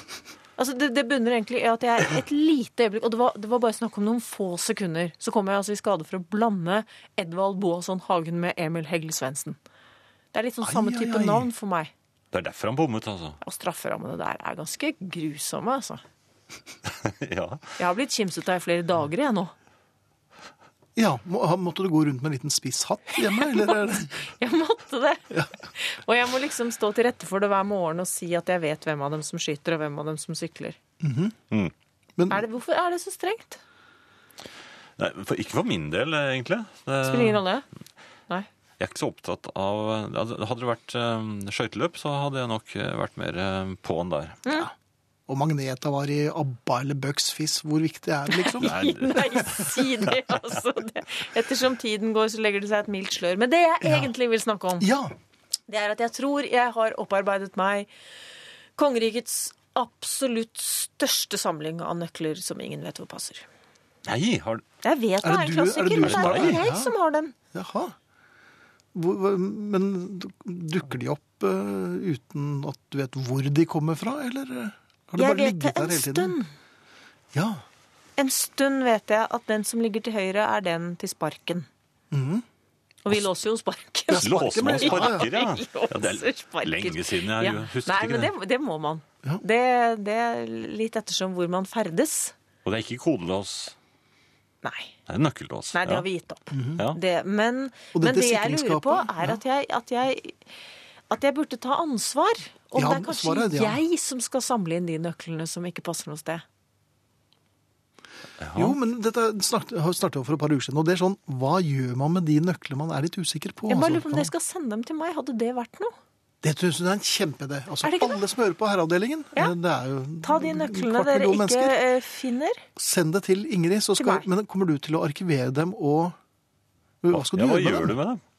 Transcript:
Altså, det, det bunner egentlig i at jeg et lite øyeblikk Og det var, det var bare snakk om noen få sekunder. Så kom jeg altså i skade for å blande Edvald Boasson Hagen med Emil Hegl Svendsen. Det er litt sånn samme Ai, ai, type ai. navn for meg. Det er derfor han bommet, altså. Og strafferammene der er ganske grusomme, altså. ja. Jeg har blitt kimset av i flere dager, jeg nå. Ja, må, ha- måtte du gå rundt med en liten spiss hatt hjemme, eller? er det- Jeg måtte det. Og jeg må liksom stå til rette for det hver morgen og si at jeg vet hvem av dem som skyter, og hvem av dem som sykler. Mhm. Men Er det, hvorfor er det så strengt? Nei, for, ikke for min del, eh, egentlig. Det, Spiller ingen rolle. Nei. Jeg er ikke så opptatt av altså, Hadde hadde det vært eh, skøyteløp, så hadde jeg nok eh, vært mer eh, på'n der. Mm. og Magneta var i ABBA eller Bucks Fizz, hvor viktig er det, liksom? Nei, Nei, si det, altså. Det. Ettersom tiden går, så legger det seg et mildt slør. Men det jeg egentlig vil snakke om, Ja, det er at jeg tror jeg har opparbeidet meg kongerikets absolutt største samling av nøkler som ingen vet hvor passer. nei har, Jeg vet det det er en du- er det klassiker, du men det som er har ikke det? jeg Ja. som har den. jaha. Hvor, hvor- men du- dukker de opp eh, uten at du vet hvor de kommer fra, eller eh, har de Jeg bare vet ligget det der en hele tiden? stund. Ja, En stund vet jeg at den som ligger til høyre, er den til sparken. Mhm. Og vi låser jo sparken. Låser man men- sparker, ja? Vi ja det låser er sparken. lenge siden jeg Ja. husket Nei, ikke men det. det, det må man. Ja. Det, det er litt ettersom hvor man ferdes. Og det er ikke kodelås. Nei, Det er nøkkellås. Nei det ja. har vi gitt opp. Ja. det, men, Mhm. Og men dette det jeg lurer på, sikringsskapet, er ja. at jeg, at jeg, at jeg burde ta ansvar. Om Ja, det er kanskje svaret er det, ja. jeg som skal samle inn de nøklene som ikke passer noe sted. Jo, men dette snakket har vi snakket om for et par uker siden, og det er sånn, hva gjør man med de nøklene man er litt usikker på? Jeg altså? bare lurer på om Kan- dere skal sende dem til meg. Hadde det vært noe? Det synes jeg er en kjempeidé. Altså, Er det ikke alle som hører på herreavdelingen, Ja. eh, det er jo Ta de en nøklene kvart dere million ikke mennesker. eh, finner. Send det til Ingrid, så skal, meg. men kommer du til å arkivere dem og Hva skal du ja, hva gjøre gjør med du dem? med dem?